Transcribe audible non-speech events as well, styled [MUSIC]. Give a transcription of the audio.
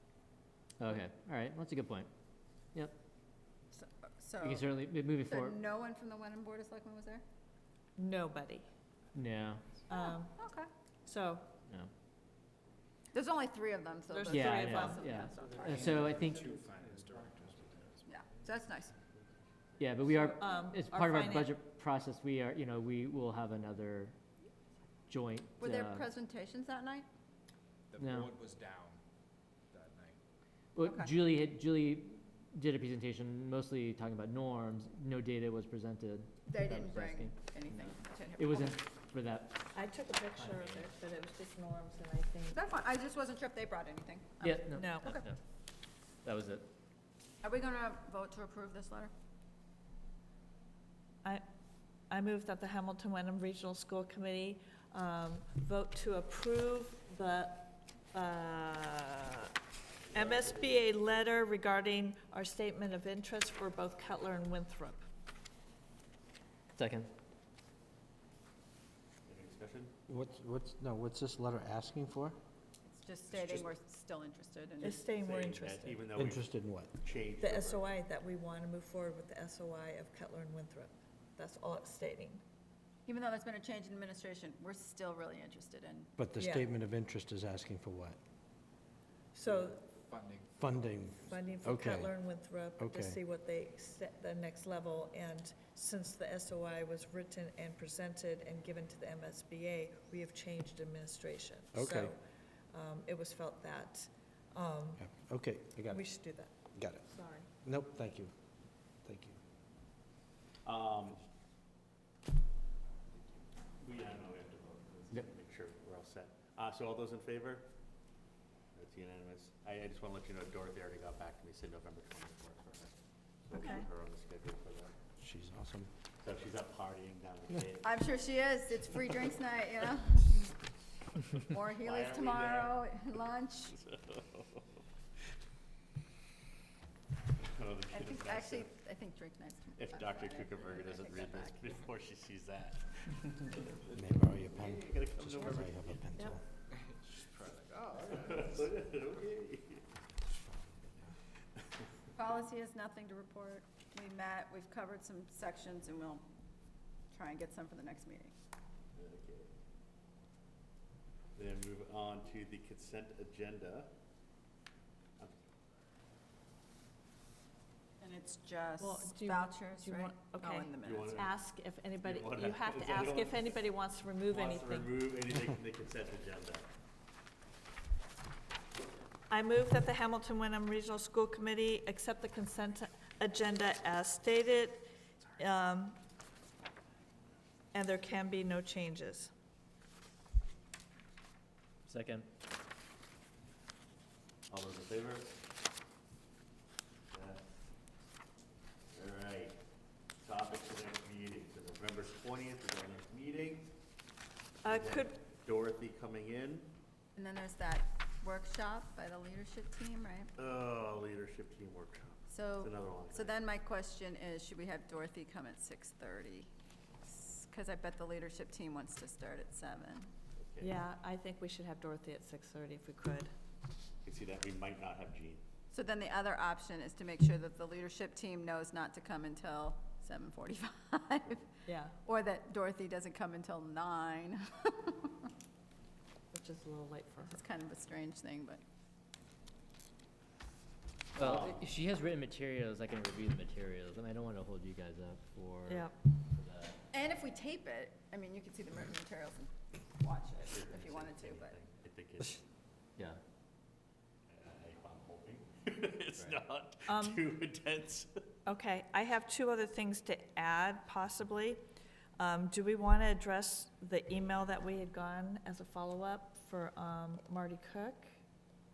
Okay, all right, that's a good point. So, We can certainly, mo- moving so forward, no one from the Wenham Board of Selectmen was there? Nobody. no, Um, Okay. So, no. There's only three of them, so. There's that's- Yeah, I three of know, us. yeah. that's not Uh, hard. So I think, Yeah, so that's nice. yeah, but we are, um, as our part of our finan- budget process, we are, you know, we will have another joint. Were there uh, presentations that night? The No. board was down that night. Well, Okay. Julie had, Julie did a presentation mostly talking about norms, no data was presented. They That was didn't bring asking. anything. It wasn't for that, I took a picture of it, but it was just norms and I think, That's fine, I just wasn't sure if they brought anything. Um, yeah, no, no. no, that was it. Are we gonna vote to approve this letter? I move that the Hamilton Wenham Regional School Committee um, vote to approve the uh, MSBA letter regarding our statement of interest for both Cutler and Winthrop. Second. What's, what's, no, what's this letter asking for? It's just stating we're still interested in It's it. staying more interested. Even though we Interested in what? changed. The SOI, that we want to move forward with the SOI of Cutler and Winthrop. That's all it's stating. Even though there's been a change in administration, we're still really interested in, But the Yeah. statement of interest is asking for what? So Funding Funding. funding for Okay. Cutler and Winthrop to Okay. see what they, set the next level. And since the SOI was written and presented and given to the MSBA, we have changed administration. Okay. So um, it was felt that um, Yeah, Okay, I got we it, should do that. got it. Sorry. Nope, thank you, thank you. Um, We, I don't know, we have to vote, let's make sure we're all set. Uh, so all those in favor? That's unanimous. I, I just wanna let you know Dorothy already got back to me, said November twenty-fourth for her. So we'll Okay. keep her on the schedule for that. She's awesome. So she's up partying down with Dave. I'm sure she is, it's free drinks night, you know? Or Healy's aren't we there? tomorrow, lunch. I don't I she think, does that, so actually, I think drink night's. [LAUGHS] If on Dr. Friday. I Kuchenberger doesn't take read that this back. before she sees that. May I borrow your pen? You gotta come Just to 'cause I have a pencil. [LAUGHS] Okay. Policy has nothing to report. We met, we've covered some sections, and we'll try and get some for the next meeting. Okay. Then move on to the consent agenda. And it's just Well, do you- vouchers, do you right? want- Oh, okay. in the You minutes. wanna- Ask if anybody, You wanna- you [LAUGHS] have is to ask if anyone anybody wants to remove Wants to anything. remove anything from the consent agenda. I move that the Hamilton Wenham Regional School Committee accept the consent agenda as stated, um, and there can be no changes. Second. All those in favor? Yes. All right. Topic for the next meeting, so November twentieth is our next meeting. Uh, We have Could, Dorothy coming in. And then there's that workshop by the leadership team, right? Oh, leadership team workshop. So, That's another one. Oh, so then my question is, should we have Dorothy come at six thirty? Because I bet the leadership team wants to start at seven. Okay. yeah, I think we should have Dorothy at 6:30 if we could. You see that, we might not have Jean. So then the other option is to make sure that the leadership team knows not to come until seven forty-five, [LAUGHS] Yeah, or that Dorothy doesn't come until nine. which is a little late for her. It's kind of a strange thing, but Well, Um, if she has written materials, I can review the materials, and I don't wanna hold you guys up for Yeah. for that. and if we tape it, I mean, you could see the written materials and watch it if you wanted to, but I think it's, Yeah. I- I'm hoping [LAUGHS] it's not Um, too intense. Okay, I have two other things to add possibly. Um, Do we want to address the email that we had gone as a follow-up for um, Marty Cook?